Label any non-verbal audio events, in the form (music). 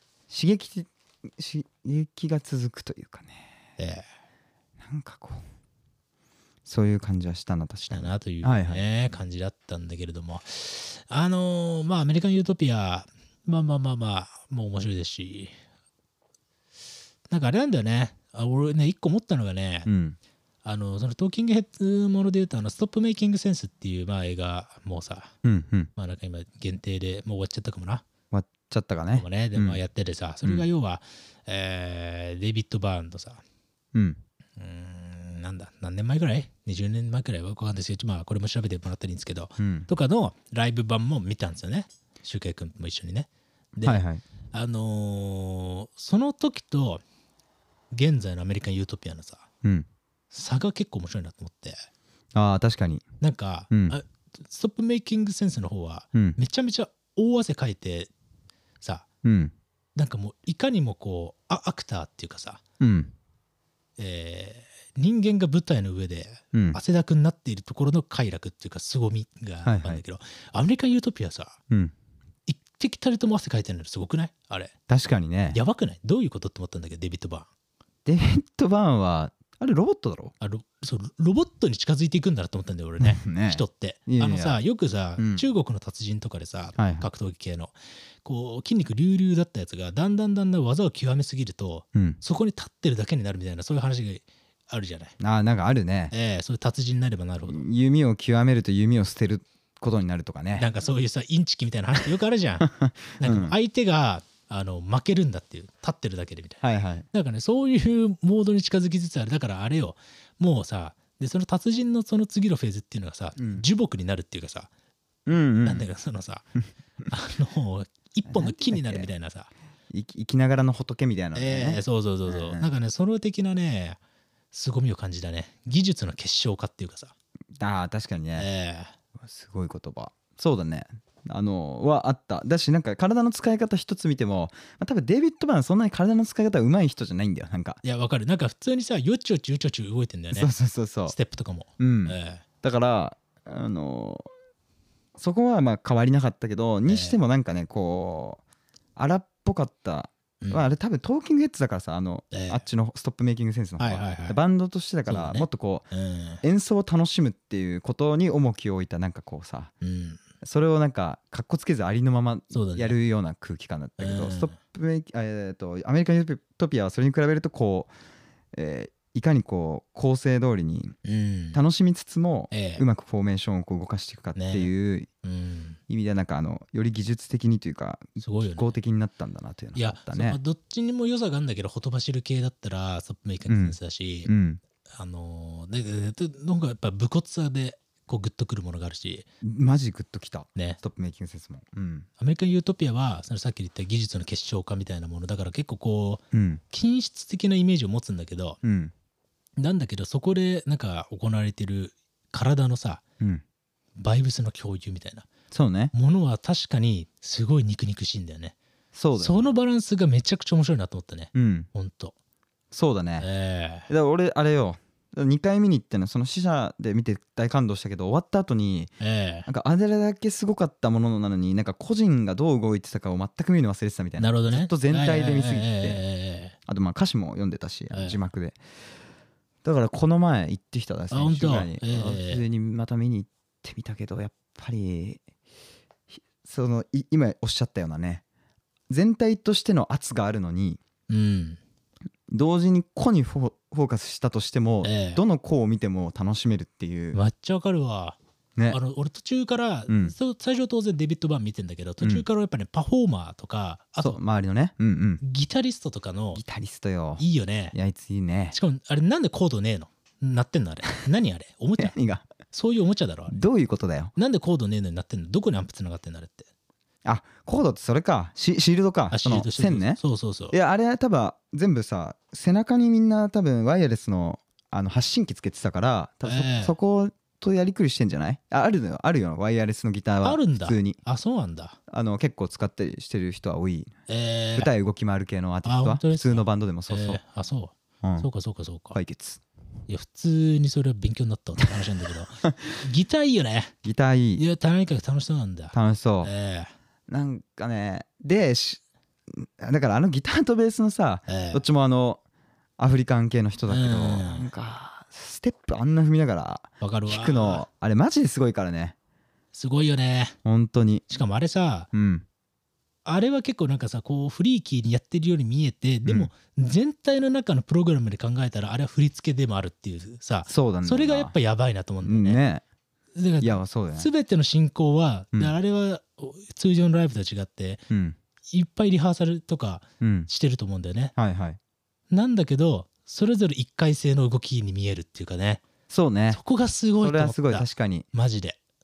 刺激刺激が続くというかねええなんかこうそういう感じはしたな確だかになというね、はい感じだったんだけれども、あのーまあ、アメリカン・ユートピア、まあまあまあまあ、もう面白いですし、なんかあれなんだよね、あ俺ね、一個思ったのがね、うんあのそのトーキングヘッズもので言うと、あのストップメイキングセンスっていう、まあ、映画もさ、うんうん終まあなんか今限定でもう終わっちゃったかもな。わっちゃったかねもね、でうんまあやっててさ、それが要は、えーデイビッド・バーンとさ、うんうーん、なんだ、何年前ぐらい ?20 年前ぐらいはわかんないですけど、まあこれも調べてもらったらいいんですけど、うんとかのライブ版も見たんですよね、シュウケイ君も一緒にね。で、はいはいあのーその時と、現在のアメリカン・ユートピアのさうん差が結構面白いなと思ってああ確かになんか、うんあストップメイキングセンスの方はうんめちゃめちゃ大汗かいてさうんなんかもういかにもこうあアクターっていうかさ、うんえー人間が舞台の上でうん汗だくになっているところの快楽っていうか凄みがあるんだけど、アメリカン・ユートピアさうん一滴たりとも汗かいてるのすごくないあれ確かにねやばくないどういうことって思ったんだけどデビット・バーンデビッド・バーンはあれロボットだろあロそうロボットに近づいていくんだなと思ったんだよ俺ねね人っていやいやあのさよくさ、うん中国の達人とかでさ、はいはい格闘技系のこう筋肉隆々だったやつがだんだんだんだん技を極めすぎるとうんそこに立ってるだけになるみたいなそういう話があるじゃない、ああなんかあるねええそういう達人になればなるほど、弓を極めると弓を捨てることになるとかねなんかそういうさインチキみたいな話ってよくある (laughs) じゃんなんか相手があの負けるんだっていう立ってるだけでみたいなはいはいだからねそういうモードに近づきつつあるだからあれよもうさでその達人のその次のフェーズっていうのがさ、うん樹木になるっていうかさ、うんうなんだんかその (laughs) さあの一本の木になるみたいなさ生き生きながらの仏みたいなのえねーそうそうそうそう、うんうんなんかねその的なね凄みを感じたね技術の結晶化っていうかさ、ああ確かにねえすごい言葉そうだねあのはあっただしなんか体の使い方一つ見ても、まあ、多分デイビッド・バーンそんなに体の使い方うまい人じゃないんだよなんか、ーいやわかるなんか普通にさよちよちよちよち動いてんだよねそうそうそうそうステップとかも、うんえだからあのそこはまあ変わりなかったけどにしてもなんかねこう荒っぽかった、ーうんまあ、あれ多分トーキングヘッズだからさあの、ええあっちのストップメイキングセンスの方はいはいはいバンドとしてだそかうだらねもっとこううん演奏を楽しむっていうことに重きを置いたなんかこうさうんそれをなんかかっこつけずありのままそうだねやるような空気感だったけど、うんストップメイキあえーとアメリカン・ユートピアはそれに比べるとこう、えーいかにこう構成通りにうん楽しみつつも、ええうまくフォーメーションをこう動かしていくかっていううん意味ではなんかあのより技術的にというかすごいよね機構的になったんだなといいうのがあやっ、たそうまあね。どっちにも良さがあるんだけどほとばしる系だったらストップメイキングセンスだし、うん、あのーでででの方がやっぱ武骨さでこうグッとくるものがあるしマジグッときたねストップメイキングセンスも。うんアメリカン・ユートピアはそのさっき言った技術の結晶化みたいなものだから結構こううん均質的なイメージを持つんだけどうんなんだけどそこでなんか行われてる体のさうん、バイブスの共有みたいなそうねものは確かにすごい肉々しいんだよねそうだねのバランスがめちゃくちゃ面白いなと思ったねうん、ほんとそうだね。えだから俺あれよ2回見に行ってのその死者で見て大感動したけど終わった後にええなんかあれだけすごかったものなのになんか個人がどう動いてたかを全く見るの忘れてたみたえいななるほどねずっと全体で見すええぎてええええええあとまあ歌詞も読んでたしはい字幕で、だからこの前行ってきたですあ本ね当週間に、ええ普通にまた見に行ってみたけどやっぱりひそのい今おっしゃったようなね全体としての圧があるのにうん同時に個にフォフォーカスしたとしても、ええどの個を見ても楽しめるっていう、めっちゃわかるわねあの俺途中から、うんそう最初は当然デビッド・バーン見てんだけど途中からやっぱね、パフォーマーとかあそうと周りのねうんうんギタリストとかのギタリストよいいよねいやあいついいねしかもあれなんでコードねえのなってん (laughs) のあれ何あれおもちゃ何がそういうおもちゃだろあれどういうことだよなんでコードねえのになってんのどこにアンプつながってんのあれってあコードってそれかシシールドかあそのシールド線ねそうそうそういやあれ多分全部さ背中にみんな多分ワイヤレスのあの発信機つけてたから多分そ,、ええそことやりくりしてんじゃないああるのよあるよワイヤレスのギターはあるんだ普通にあそうなんだあの結構使ったりしてる人は多いえー、舞台動き回る系のアーティストあは本当で普すか通のバンドでもそうそう、えーあそうう、んそうかそうかそうか、い、解決や普通にそれは勉強になったわって話なんだけど (laughs) ギターいいよねギターいいいや何か楽しそうなんだ楽しそう、えなんかねでしだからあのギターとベースのさー、えどーっちもあのアフリカン系の人だけどうんなんかステップあんな踏みながらわかるわ弾くのあれマジですごいからねすごいよね本当にしかもあれさうんあれは結構なんかさこうフリーキーにやってるように見えてでも全体の中のプログラムで考えたらあれは振り付けでもあるっていうさそうだねそれがやっぱやばいなと思ううんんだよね。ねだいかやそうだらよね全ての進行は、うんであれはお通常のライブと違ってうんいっぱいリハーサルとかうんしてると思うんだよね。はいはいなんだけどそれぞれ一回性の動きに見えるっていうかねそうねそこがすごいとそれ思はっすごいた確かにマジで。